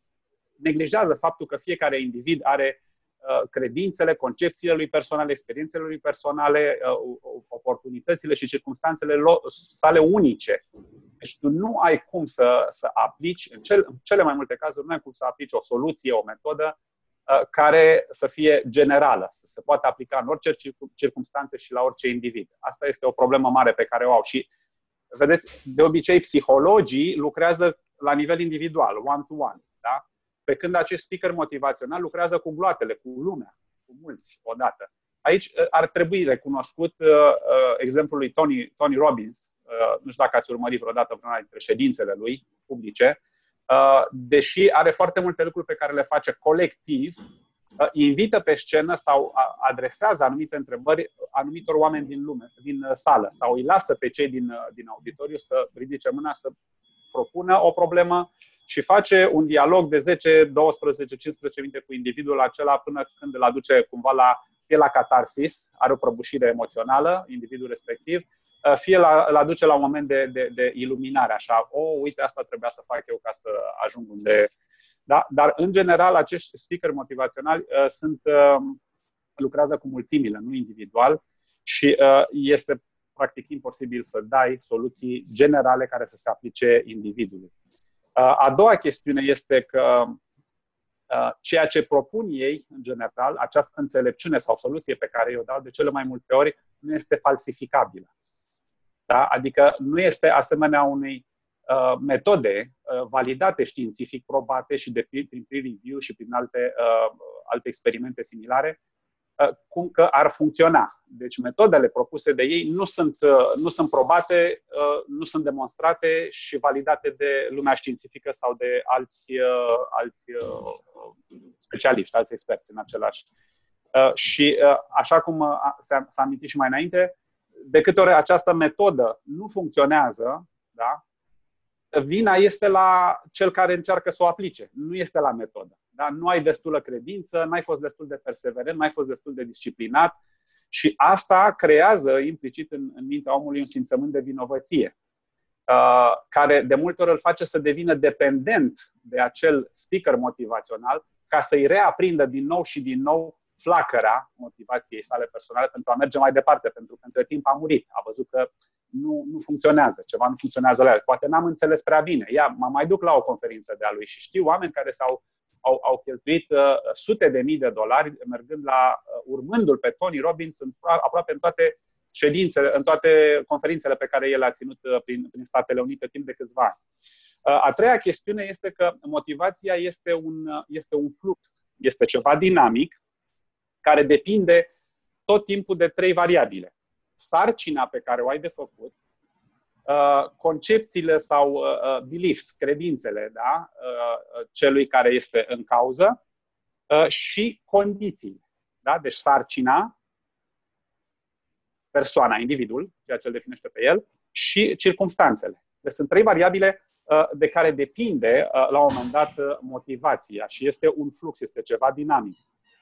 neglijează faptul că fiecare individ are uh, credințele, concepțiile lui personale, experiențele lui personale, uh, oportunitățile și circunstanțele sale unice. Deci tu nu ai cum să, să aplici, în, cel, în cele mai multe cazuri, nu ai cum să aplici o soluție, o metodă uh, care să fie generală, să se poată aplica în orice circunstanțe și la orice individ. Asta este o problemă mare pe care o au. Și, vedeți, de obicei, psihologii lucrează la nivel individual, one-to-one. Da? Pe când acești speaker motivațional lucrează cu gloatele, cu lumea, cu mulți odată. Aici uh, ar trebui recunoscut uh, uh, exemplul lui Tony, Tony Robbins, uh, nu știu dacă ați urmărit vreodată vreuna dintre ședințele lui publice, uh, deși are foarte multe lucruri pe care le face colectiv, uh, invită pe scenă sau adresează anumite întrebări anumitor oameni din lume, din uh, sală, sau îi lasă pe cei din, uh, din auditoriu să ridice mâna, să propună o problemă și face un dialog de 10, 12, 15 minute cu individul acela până când îl aduce cumva la fie la catarsis, are o prăbușire emoțională, individul respectiv, uh, fie la, îl aduce la un moment de, de, de iluminare, așa, o, oh, uite, asta trebuia să fac eu ca să ajung unde... Da? Dar, în general, acești speaker motivaționali uh, sunt, uh, lucrează cu mulțimile, nu individual, Și uh, este practic imposibil să dai soluții generale care să se aplice individului. Uh, a doua chestiune este că uh, ceea ce propun ei, în general, această înțelepciune sau soluție pe care eu dau de cele mai multe ori, nu este falsificabilă. Da? Adică nu este asemenea unei uh, metode uh, validate științific, probate și de, prin peer review și prin alte, uh, alte experimente similare, Uh, cum că ar funcționa. Deci metodele propuse de ei nu sunt, uh, nu sunt probate, uh, nu sunt demonstrate și validate de lumea științifică sau de alți, alți specialiști, alți experți în același. Și așa cum s-a amintit și mai înainte, de câte ori această metodă nu funcționează, da, vina este la cel care încearcă să o aplice, nu este la metodă. Da? Nu ai destulă credință, n-ai fost destul de perseverent, n-ai fost destul de disciplinat și asta creează implicit în, în mintea omului un simțământ de vinovăție, uh, care de multe ori îl face să devină dependent de acel speaker motivațional ca să-i reaprindă din nou și din nou flacăra motivației sale personale pentru a merge mai departe, pentru că între timp a murit, a văzut că nu, nu funcționează, ceva nu funcționează la el. Poate n-am înțeles prea bine. Ia, mă mai duc la o conferință de a lui și știu oameni care s-au au, au cheltuit uh, sute de mii de dolari mergând la, uh, urmându-l pe Tony Robbins în, aproape în toate ședințele, în toate conferințele pe care el a ținut uh, prin, prin Statele Unite timp de câțiva ani. Uh, a treia chestiune este că motivația este un, uh, este un flux, este ceva dinamic care depinde tot timpul de trei variabile. Sarcina pe care o ai de făcut, Uh, concepțiile sau uh, uh, beliefs, credințele da? celui care este în cauză și condițiile. Da? Deci sarcina, persoana, individul, ceea ce îl definește pe el, și circumstanțele. Deci sunt trei variabile de care depinde la un moment dat motivația și este un flux, este ceva dinamic.